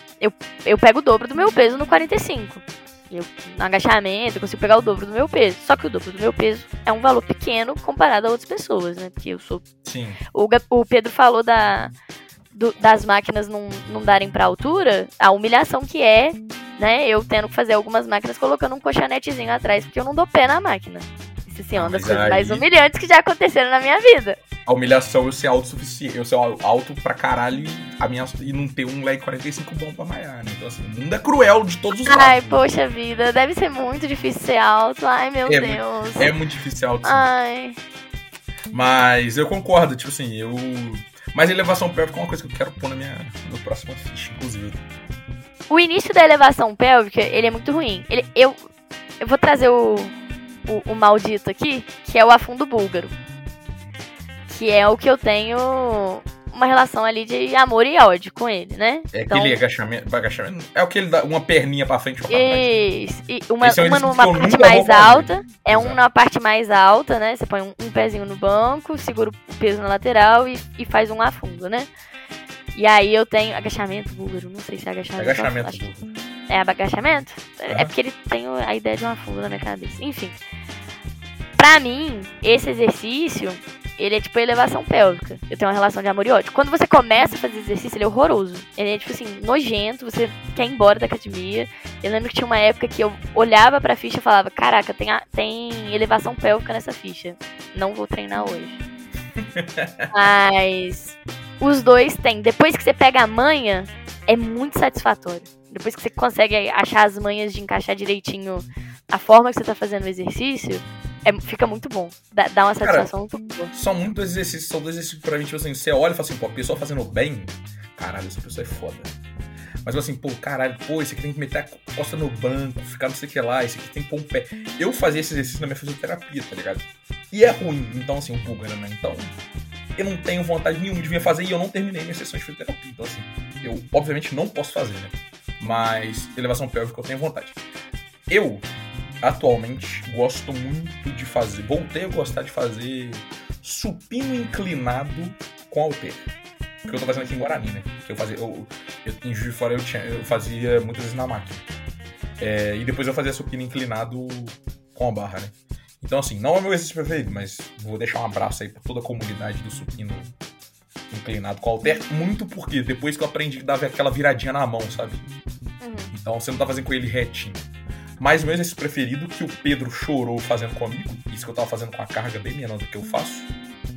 Eu, eu pego o dobro do meu peso no 45. Eu, no agachamento, eu consigo pegar o dobro do meu peso. Só que o dobro do meu peso é um valor pequeno comparado a outras pessoas, né? Porque eu sou. Sim. O, o Pedro falou da, do, das máquinas não, não darem pra altura, a humilhação que é né? Eu tendo que fazer algumas máquinas colocando um colchonetezinho atrás, porque eu não dou pé na máquina. Isso assim, é uma das coisas aí... mais humilhantes que já aconteceram na minha vida. A humilhação é eu ser autossuficiente, eu ser alto pra caralho e, a minha, e não ter um leg 45 bom pra maiar, né? Então assim, o mundo é cruel de todos os lados. Ai, poxa vida, deve ser muito difícil ser alto. Ai, meu é, Deus. É muito difícil ser alto. Ai. Mas eu concordo, tipo assim, eu. Mas elevação pélvica é uma coisa que eu quero pôr na minha, no próximo ficha, inclusive. O início da elevação pélvica, ele é muito ruim. Ele, eu, eu vou trazer o, o, o maldito aqui, que é o afundo búlgaro. Que é o que eu tenho uma relação ali de amor e ódio com ele, né? É então, aquele agachamento, agachamento. É o que ele dá uma perninha pra frente pra Isso. E uma, é uma numa parte mais alta. É Exato. um na parte mais alta, né? Você põe um, um, pezinho no banco, segura o peso na lateral e, e faz um afundo, né? E aí eu tenho agachamento búlgaro, não sei se é agachamento. Agachamento búlgaro. É agachamento? É. é porque ele tem a ideia de um afundo na minha cabeça. Enfim. Pra mim, esse exercício, ele é tipo elevação pélvica. Eu tenho uma relação de amor e ódio. Quando você começa a fazer exercício, ele é horroroso. Ele é, tipo assim, nojento, você quer ir embora da academia. Eu lembro que tinha uma época que eu olhava pra ficha e falava: Caraca, tem, a, tem elevação pélvica nessa ficha. Não vou treinar hoje. Mas os dois têm. Depois que você pega a manha, é muito satisfatório. Depois que você consegue achar as manhas de encaixar direitinho a forma que você tá fazendo o exercício, é, fica muito bom. Dá, dá uma satisfação Cara, muito boa. São muitos exercícios, são dois exercícios pra mim, tipo assim, você olha e fala assim, pô, a pessoa fazendo bem, caralho, essa pessoa é foda. Mas assim, pô, caralho, pô, esse aqui tem que meter a costa no banco, ficar não sei o que lá, esse aqui tem que pôr um pé. Eu fazia esse exercício na minha fisioterapia, tá ligado? E é ruim, então assim, o pulgar, né? Então, eu não tenho vontade nenhuma de vir fazer e eu não terminei minha sessão de fisioterapia. Então, assim, eu obviamente não posso fazer, né? Mas elevação pélvica eu tenho vontade. Eu, atualmente, gosto muito de fazer. Voltei a gostar de fazer supino inclinado com halter. Que eu tô fazendo aqui em Guarani, né? Que eu fazia. Eu, eu, em Juiz de Fora eu, tinha, eu fazia muitas vezes na máquina. É, e depois eu fazia supino inclinado com a barra, né? Então, assim, não é meu exercício preferido, mas vou deixar um abraço aí pra toda a comunidade do supino inclinado com halter. Muito porque depois que eu aprendi que dava aquela viradinha na mão, sabe? Uhum. Então você não tá fazendo com ele retinho. Mas o meu exercício preferido, que o Pedro chorou fazendo comigo, isso que eu tava fazendo com a carga bem menor do que eu faço,